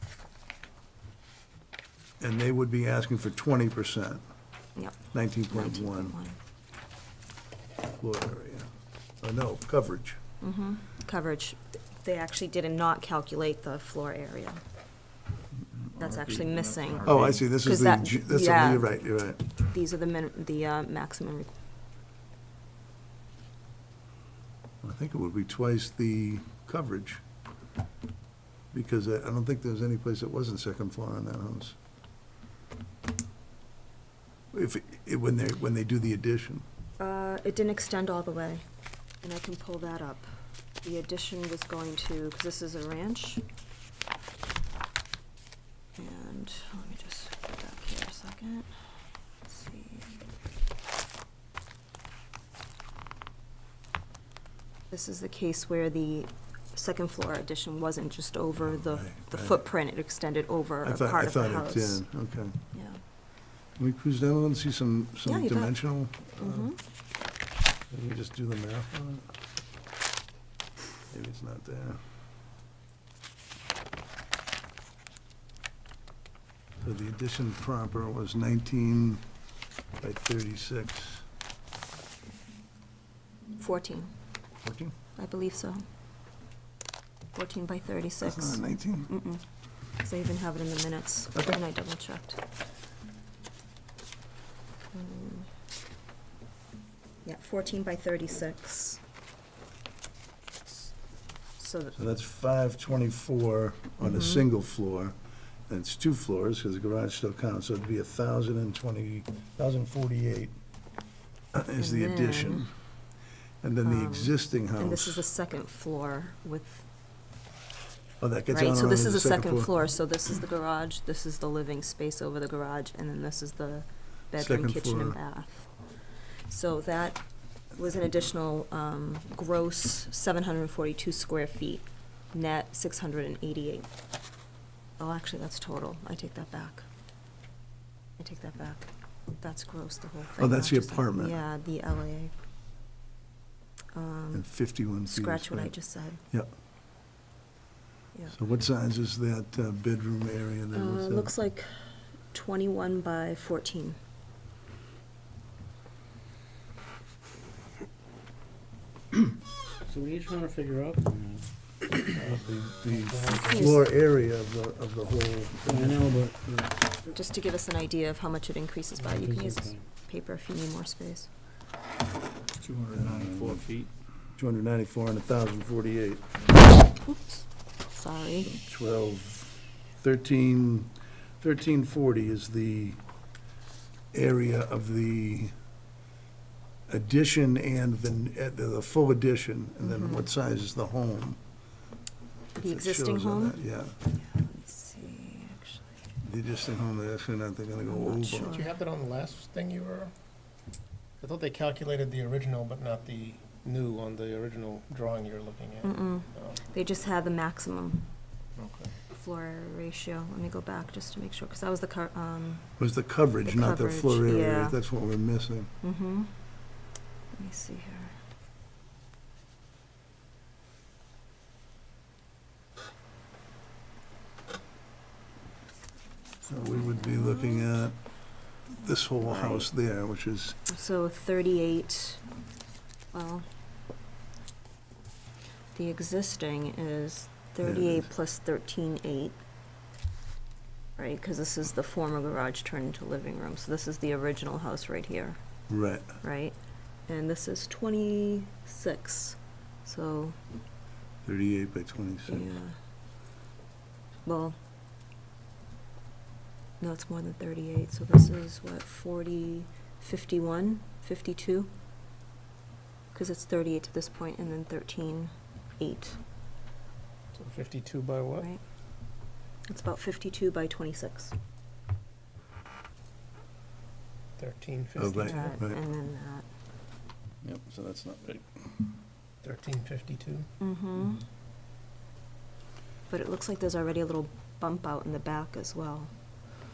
And they would be asking for twenty percent, Yep. nineteen point 19.1. one floor area. Uh, no, coverage. Coverage, they actually did not calculate the floor area. That's actually missing. Oh, I see, this Because is the, that- ju- that's, yeah. a- you're right, you're right. These are the min, the uh, maximum, re- I think it would be twice the coverage. Because I, I don't think there's any place that wasn't second floor on that house. If, it- when they, when they do the addition. uh, it didn't extend all the way, and I can pull that up. The addition was going to, because this is a ranch. And, let me just get back here a second, let's see. This is the case where the second floor addition wasn't just over the, Right, the right. footprint, it extended over I a thought, I part of the thought house. it did, okay. Yeah. Can we cruise down and see some, Yeah, some you bet. dimensional? uh, Mhm. Let me just do the math on it. Maybe it's not there. So the addition proper was 19 by 36. 14, 14? I believe so. 14 by That's 36. not 19. Mm-mm, because I even have it in the minutes, Okay. and I double checked. Mm. Yeah, 14 by 36. So, th- So that's 524 on a Mhm. single floor, and it's two floors, because the garage still counts, so it'd be 1,020, 1,048 is the And addition. And then the um, existing house. and this is the second floor with, Oh, that gets right, on so this around is the second floor. floor, so this is the garage, this is the living space over the garage, and then this is the bedroom, Second kitchen, and floor. bath. So that was an additional, um, gross seven hundred and forty-two square feet, net six hundred and eighty-eight. Oh, actually, that's total, I take that back. I take that back, that's gross, the whole thing. Oh, that's not the just apartment. Yeah, the LA. Um, And 51 feet. is scratch what I right. just said, Yep. yeah. So what size is that uh, bedroom area Uh, there? What's that? looks like twenty-one by fourteen. So what are you trying to figure out? Uh, The the Yes. floor area of the, of the whole. I know, Just to give us an idea of how much it increases by, but. you can use this paper if you need more space. 294 feet. 294 and 1,048, Oops, sorry. 12, 13, 1340 is the area of the addition and the, uh, the the full addition, and then Mhm. what size is the home? The It existing shows on home? that, Yeah, Yeah, let's see, actually. the existing home, they're actually not, they're gonna go I'm not over. sure. Did you have that on the last thing you were? I thought they calculated the original, but not the new on the original drawing you're looking at. Mm-mm, Oh, they just had the maximum okay. floor area ratio. Let me go back just to make sure, because that was the cur, um, Was the coverage, The not the floor coverage, area, yeah. that's what we're missing. mm-hmm. Let me see here. So we would be looking Mm. at this whole house there, which is, So thirty-eight, well, the existing is thirty-eight plus thirteen-eight, right, because this is the former garage turned into living room, so this is the original house right here, right, right? And this is twenty-six, so, 38 by yeah, 26. well, no, it's more than thirty-eight, so this is what, forty, fifty-one, fifty-two? Because it's thirty-eight to this point, and then thirteen, eight, So fifty-two by what? right? It's about fifty-two by twenty-six. Thirteen Oh, fifty-two? right, That, right. And then that. Yep, so that's not right. Thirteen fifty-two? Mm-hmm. But it looks like there's already a little bump out in the back as well.